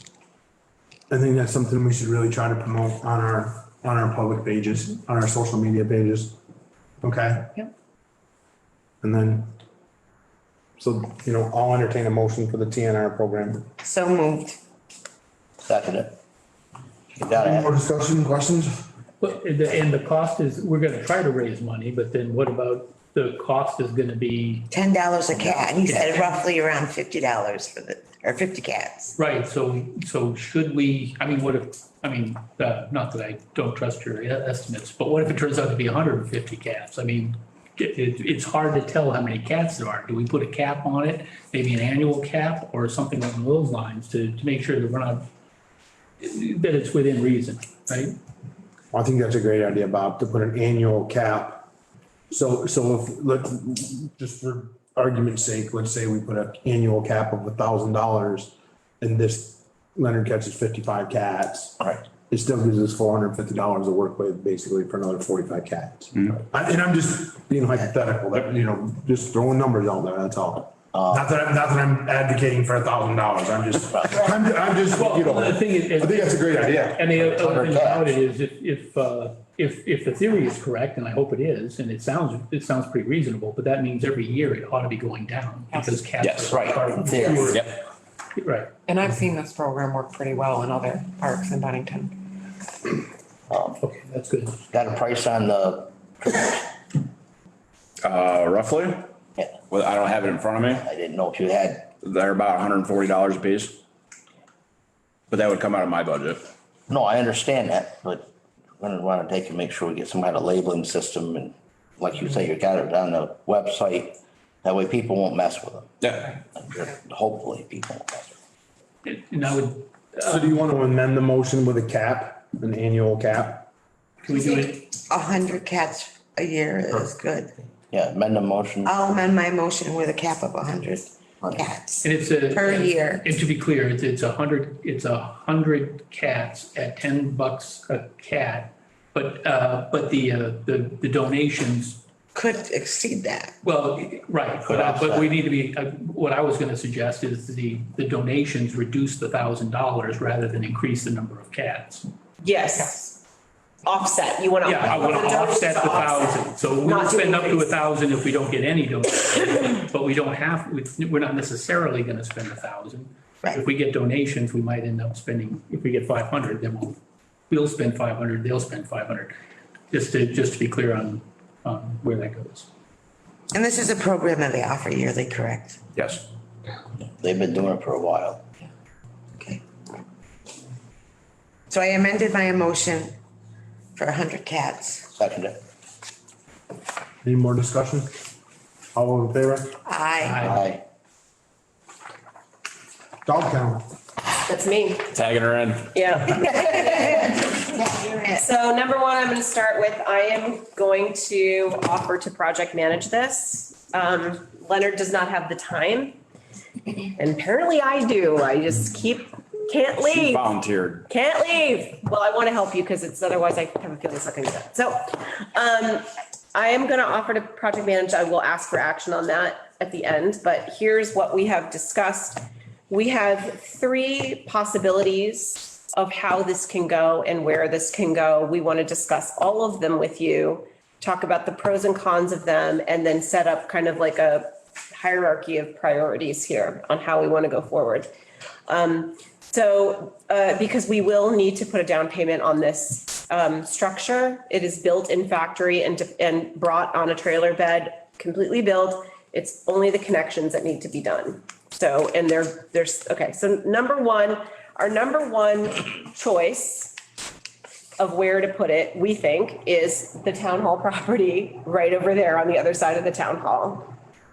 I think that's something we should really try to promote on our, on our public pages, on our social media pages. Okay? Yep. And then, so, you know, I'll entertain a motion for the TNR program. So moved. Second it. You gotta Any have, more discussion, questions? But, and the- and the cost is, we're gonna try to raise money, but then what about the cost is gonna be, Ten dollars a cat. He said roughly around fifty dollars for the, or fifty cats. right, so, so should we, I mean, what if, I mean, uh, not that I don't trust your e- estimates, but what if it turns out to be hundred and fifty cats? I mean, it, it, it's hard to tell how many cats there are. Do we put a cap on it? Maybe an annual cap or something along those lines to, to make sure that we're not, that it's within reason, right? I think that's a great idea, Bob, to put an annual cap. So, so if, let, just for argument's sake, let's say we put an annual cap of a thousand dollars and this Leonard catches fifty-five cats, all right, it still gives us four hundred and fifty dollars to work with basically for another forty-five cats. Mm-hmm. I- And I'm just being hypothetical, that, you know, just throwing numbers out there, that's all. Uh, Not that, I'm not that I'm advocating for a thousand dollars, I'm just, I'm, I'm just, you know, Well, the I thing is. think that's a great idea. And the other thing Hundred about cats. it is if, if, uh, if, if the theory is correct, and I hope it is, and it sounds, it sounds pretty reasonable, but that means every year it ought to be going down because cats. yes, are- right, are- there, yep. Right. And I've seen this program work pretty well in other parks in Bennington. Okay, that's good. Got a price on the, Uh, roughly, yeah, well, I don't have it in front of me. I didn't know if you had, They're about hundred and forty dollars a piece. But that would come out of my budget. no, I understand that, but I'm gonna wanna take and make sure we get some kind of labeling system and like you say, you got it on the website, that way people won't mess with them. Yeah. Hopefully, people won't mess with And I would, So do you want to amend the motion with a cap, an annual cap? can we do it? A hundred cats a year is good. them. Yeah, amend the motion, Uh, I'll amend my motion with a cap of a hundred cats. And it's a. Per year. And to be clear, it's, it's a hundred, it's a hundred cats at ten bucks a cat. But, uh, but the, uh, the, the donations Could exceed that. Well, right, but, uh, but we need to be, uh, what I was gonna suggest is the, the donations reduce the thousand dollars rather than increase the number of cats. Yes. Offset, you want to. Yeah, I wanna offset the thousand, so we'll Not to spend up to a increase. thousand if we don't get any donations. But we don't have, we- we're not necessarily gonna spend a thousand. Right. If we get donations, we might end up spending, if we get five hundred, then we'll, we'll spend five hundred, they'll spend five hundred. Just to, just to be clear on, on where that goes. And this is a program that they offer yearly, correct? Yes. they've been doing it for a while. Okay. So I amended my motion for a hundred cats. Second it, Any more discussion? All in favor? Aye. I- aye, Dog count. That's me, Tagging her in. yeah. So number one, I'm going to start with, I am going to offer to project manage this. Um, Leonard does not have the time. And apparently I do. I just keep, can't She leave. volunteered. Can't leave. Well, I want to help you because it's otherwise I have a feeling something is up. So um, I am going to offer to project manage. I will ask for action on that at the end, but here's what we have discussed. We have three possibilities of how this can go and where this can go. We want to discuss all of them with you, talk about the pros and cons of them, and then set up kind of like a hierarchy of priorities here on how we want to go forward. So, uh, because we will need to put a down payment on this, um, structure, it is built in factory and, and brought on a trailer bed, completely built. It's only the connections that need to be done. So, and there, there's, okay, so number one, our number one choice of where to put it, we think, is the town hall property right over there on the other side of the town hall.